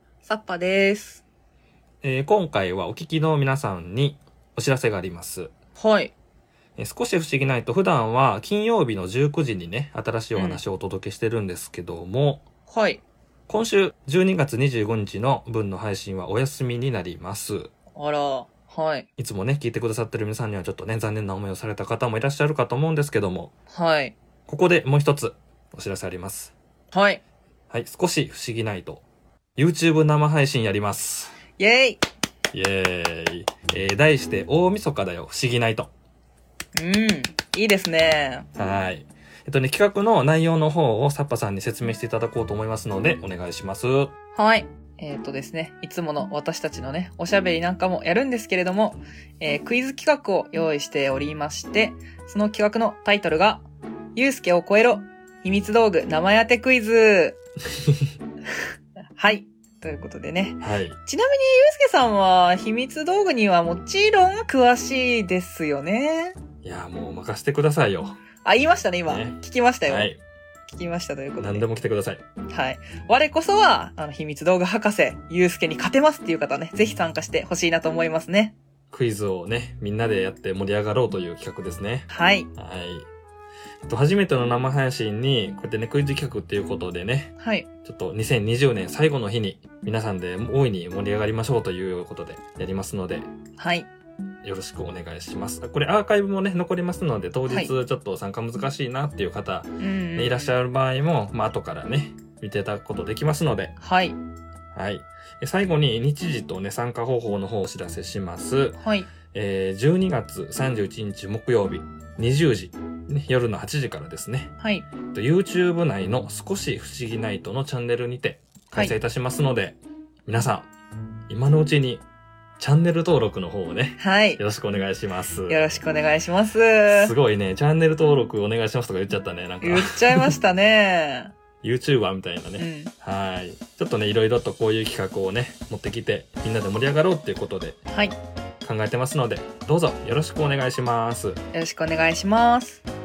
サッパです。えー今回はお聞きの皆さんにお知らせがあります。はい。えー少し不思議ないと、普段は金曜日の19時にね、新しいお話をお届けしてるんですけども、はい。今週12月25日の分の配信はお休みになります。あら。はい。いつもね、聞いてくださってる皆さんにはちょっとね、残念な思いをされた方もいらっしゃるかと思うんですけども、はい。ここでもう一つお知らせあります。はい。はい、少し不思議ないと、YouTube 生配信やります。イェイイエーイ。えー題して、大晦日だよ、不思議ないと。うん。いいですね。はい。えっとね、企画の内容の方をサッパさんに説明していただこうと思いますので、お願いします。ははい。えっ、とですね、いつもの私たちのね、おしゃべりなんかもやるんですけれども、えークイズ企画を用意しておりまして、その企画のタイトルが、ゆうすけを超えろ秘密道具名前当てクイ ズはい。ということでね、い。ちなみに、ゆうすけさんは、秘密道具にはもちろん詳しいですよね。いやー、もう任せてくださいよ。あ、言いましたね、今。ね聞きましたよ、はい。聞きましたということで。何でも来てください。はい。我こそは、あの、秘密道具博士、ゆうすけに勝てますっていう方はね、ぜひ参加してほしいなと思いますね。クイズをね、みんなでやって盛り上がろうという企画ですね。はい。はい。えっと、初めての生配信に、こうやってね、クイズ企画っていうことでね、はい。ちょっと2020年最後の日に、皆さんで大いに盛り上がりましょうということで、やりますので、はい。よろしくお願いします。これアーカイブもね、残りますので、当は日いちょっと参加難しいなっていう方、うねんい、らっしゃゃる場合も、まあ、後からね、見ていただくことできますので、はい。はい。え最後に日時とね、参加方法の方をお知らせします。はい。えー12月31日木曜日、20時、ね夜の8時からですね、はい。えっと YouTube 内の少し不思議ナイトのチャンネルにて開催いたしますので、皆さん、今のうちにチャンネル登録の方をね、はい。よろしくお願いします。よろしくお願いします。すごいね、チャンネル登録お願いしますとか言っちゃったね。なんか、言っちゃいましたね。 YouTuber みたいなうね。ん。はい。ちょっとね、いろいろとこういう企画をね、持ってきて、みんなで盛り上がろうっていうことではい。よ考えてますので、どうぞよろしくお願いします。ろしくお願いします。